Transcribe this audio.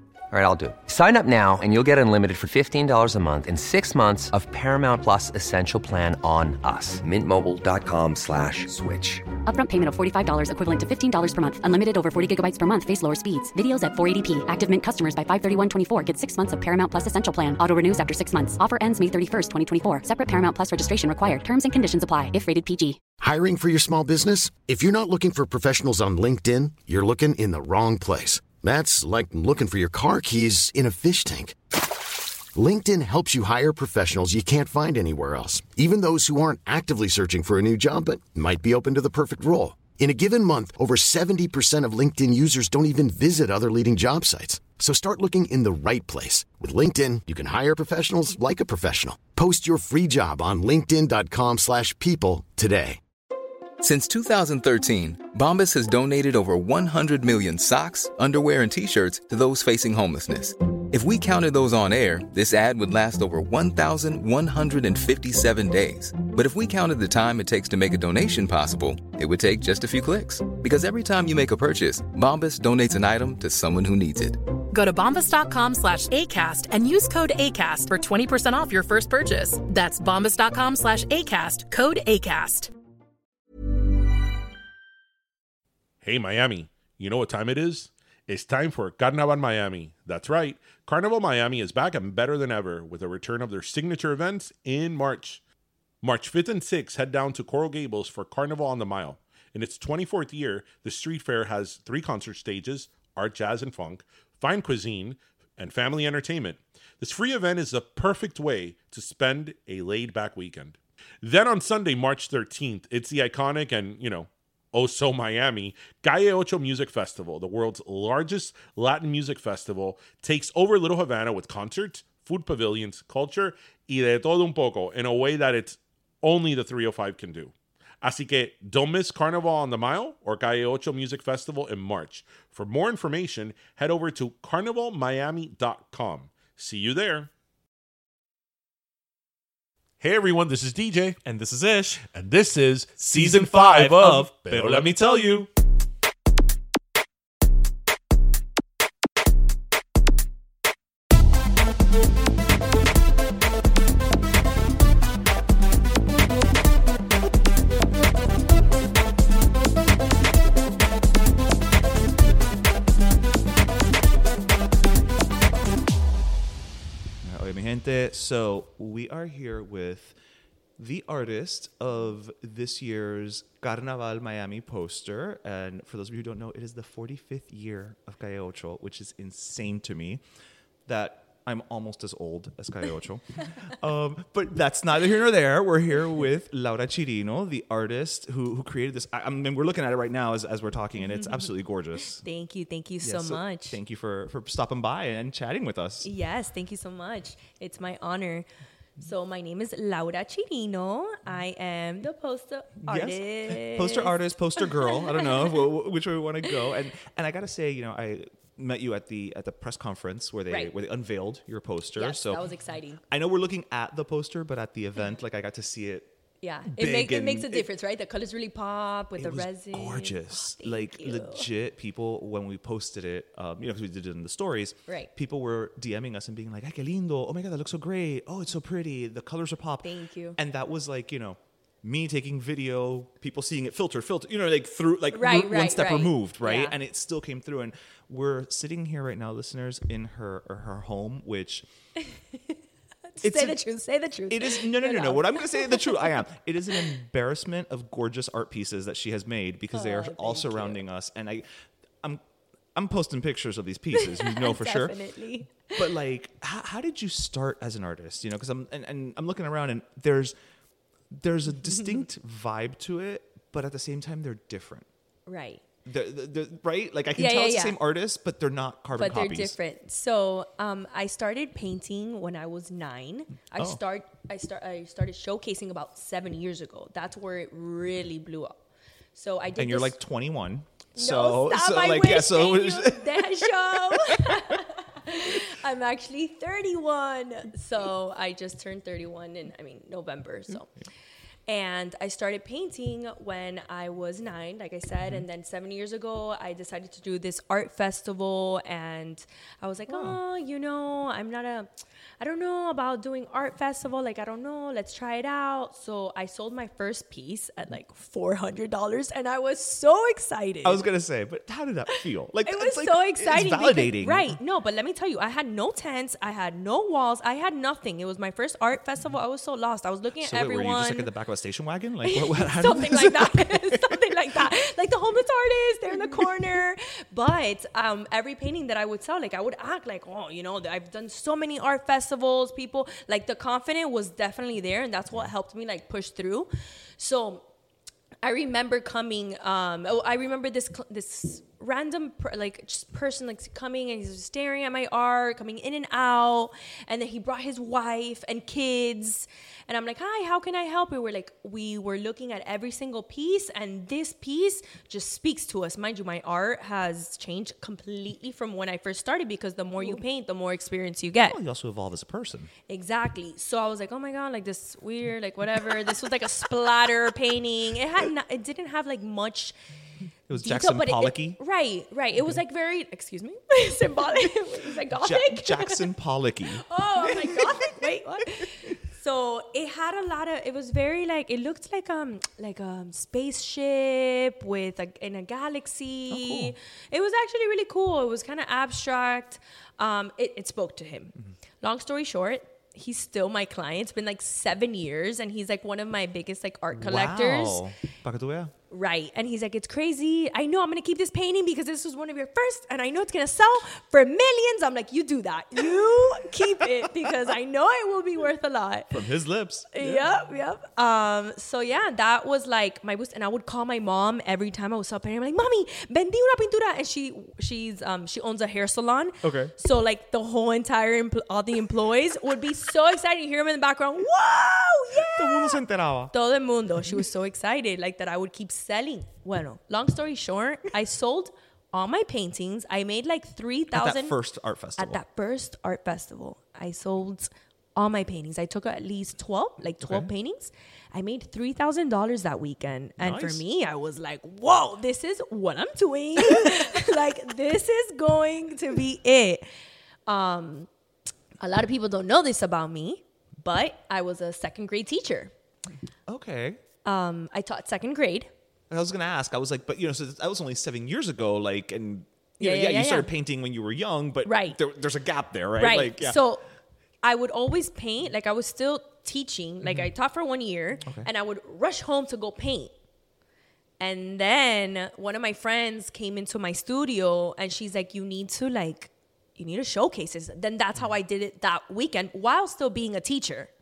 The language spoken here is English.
All right, I'll do it. Sign up now and you'll get unlimited for $15 a month in six months of Paramount Plus Essential Plan on us. Mintmobile.com slash switch. Upfront payment of $45 equivalent to $15 per month. Unlimited over 40 gigabytes per month. Face lower speeds. Videos at 480p. Active Mint customers by 531.24 get six months of Paramount Plus Essential Plan. Auto renews after six months. Offer ends May 31st, 2024. Separate Paramount Plus registration required. Terms and conditions apply if rated PG. Hiring for your small business? If you're not looking for professionals on LinkedIn, you're looking in the wrong place. That's like looking for your car keys in a fish tank. LinkedIn helps you hire professionals you can't find anywhere else, even those who aren't actively searching for a new job but might be open to the perfect role. In a given month, over 70% of LinkedIn users don't even visit other leading job sites. So start looking in the right place. With LinkedIn, you can hire professionals like a professional. Post your free job on linkedin.com slash people today. Since 2013, Bombas has donated over 100 million socks, underwear, and t-shirts to those facing homelessness. If we counted those on air, this ad would last over 1,157 days. But if we counted the time it takes to make a donation possible, it would take just a few clicks. Because every time you make a purchase, Bombas donates an item to someone who needs it. Go to bombas.com slash ACAST and use code ACAST for 20% off your first purchase. That's bombas.com slash ACAST, code ACAST. Hey, Miami, you know what time it is? It's time for Carnaval Miami. That's right, Carnival Miami is back and better than ever with a return of their signature events in March. March 5th and 6th, head down to Coral Gables for Carnival on the Mile. In its 24th year, the street fair has three concert stages art, jazz, and funk, fine cuisine, and family entertainment. This free event is the perfect way to spend a laid back weekend. Then on Sunday, March 13th, it's the iconic and, you know, oh so Miami, Calle Ocho Music Festival, the world's largest Latin music festival, takes over Little Havana with concerts, food pavilions, culture, y de todo un poco in a way that it's only the 305 can do. Así que don't miss Carnival on the Mile or Calle Ocho Music Festival in March. For more information, head over to carnavalmiami.com. See you there. Hey everyone, this is DJ, And this is Ish. and this is season five of Pero Let Me Tell You. So we are here with the artist of this year's Carnaval Miami poster. And for those of you who don't know, it is the 45th year of Calle Ocho, which is insane to me that I'm almost as old as Calle Ocho. um, but that's neither here nor there. We're here with Laura Chirino, the artist who, who created this. I, I mean, we're looking at it right now as, as we're talking, and it's absolutely gorgeous. Thank you. Thank you Yeah, so, much. Thank you for, for stopping by and chatting with us. Yes, thank you so much. It's my honor. So my name is Laura Chirino. I am the poster artist. Yes. Poster artist, poster girl. I don't know wh- wh- which way we want to go. And and I gotta say, you know, I met you at the at the press conference where they Right. where they unveiled your poster. Yes, so that was exciting. I know we're looking at the poster, but at the event, like I got to see it. Yeah, it, make, it makes a difference, right? The colors really pop with It the resin. gorgeous, Oh, like you. legit. People when we posted it, um, you know, because we did it in the stories. Right. People were DMing us and being like, "Ay, qué lindo! Oh my god, that looks so great! Oh, it's so pretty. The colors are pop." Thank you. And that was like, you know, me taking video, people seeing it filter, filter, you know, like through, like Right, r- one step right. removed, right? Yeah. And it still came through. And we're sitting here right now, listeners, in her her home, which it's say a- the truth. Say the truth. it is no, no, You no, no. What I'm going to say the truth. I am. It is an embarrassment of gorgeous art pieces that she has made because they are Oh, all thank you. surrounding us, and I, I'm, I'm posting pictures of these pieces. You know for sure. Definitely. But like, how, how did you start as an artist? You know, because I'm and, and I'm looking around and there's there's a distinct vibe to it, but at the same time they're different. Right. The, the, the, right? Like I can Yeah, tell yeah, it's yeah. the same artist, but they're not carbon but copies. they're different. So um, I started painting when I was nine. I Oh. start I start I started showcasing about seven years ago. That's where it really blew up. So I did. And you're like 21. No, So, stop, so like wish, yeah, so that show. I'm actually 31, so I just turned 31 in I mean November. So, mm-hmm. And I started painting when I was nine, like I said. And mm-hmm. then seven years ago, I decided to do this art festival. And I was like, oh. oh, you know, I'm not a, I don't know about doing art festival. Like, I don't know. Let's try it out. So I sold my first piece at like $400. And I was so excited. I was gonna say, but how did that feel? Like It was like- so exciting. It's because- validating, right. No, but let me tell you, I had no tents, I had no walls, I had nothing. It was my first art festival. I was so lost. I was looking So at wait, were everyone. you just like at the back of a station wagon? Like what, what, something like that. Something like that. Like the homeless artist they're in the corner. But um, every painting that i would sell like i would act like oh you know i've done so many art festivals people like the confidence was definitely there and that's what helped me like push through. So I remember coming. Um, oh, I remember this this random per, like just person like coming and he's staring at my art, coming in and out, and then he brought his wife and kids, and I'm like, "Hi, how can I help you?" We're like, we were looking at every single piece, and this piece just speaks to us. Mind you, my art has changed completely from when I first started because the more you paint, the more experience you get. Well, you also evolve as a person. Exactly. So I was like, oh my god, like this weird, like whatever. this was like a splatter painting. It had, not, it didn't have like much. It was detail, Jackson but it- it- Pollocky. right, right. It was like very, excuse me, symbolic. it was like Ja- Jackson Pollocky. oh, I'm like gothic. Wait, what? So it had a lot of. It was very like it looked like um like a spaceship with a in a galaxy. It was actually really cool. It was kind of abstract. Um, it, it spoke to him. Long story short, he's still my client. It's been like seven years, and he's like one of my biggest like art collectors. Wow. Para que tú veas. Right. And he's like, it's crazy. I know I'm going to keep this painting because this was one of your first, and I know it's going to sell for millions. I'm like, you do that. You keep it because I know it will be worth a lot. From his lips. Yep, yep. Um, so yeah, that was like my boost, and I would call my mom every time I was up painting. I'm like, "Mommy, vendí una pintura," and she she's um she owns a hair salon. Okay. So like the whole entire empl- all the employees would be so excited to hear him in the background. Whoa, yeah! Todo el mundo se enteraba. Todo el mundo. She was so excited, like that I would keep selling. Bueno, long story short, I sold all my paintings. I made like 3,000 at that first art festival. at that first art festival. I sold all my paintings. I took at least twelve, like twelve Okay. paintings. I made three thousand dollars that weekend, and for me, I was like, "Whoa, this is what I'm doing! like this is going to be it." Um, a lot of people don't know this about me, but I was a second grade teacher. Okay. Um, I taught second grade. I was gonna ask. I was like, but you know, so that was only seven years ago. Like, and you Yeah, know, yeah, yeah, yeah, you started painting when you were young, but Right. there, there's a gap there, right? Right. Like, yeah. So I would always paint. Like I was still teaching. Like Mm-hmm. I taught for one year, and I would rush home to go paint. And then one of my friends came into my studio, and she's like, "You need to like, you need to showcase this." Then that's how I did it that weekend while still being a teacher.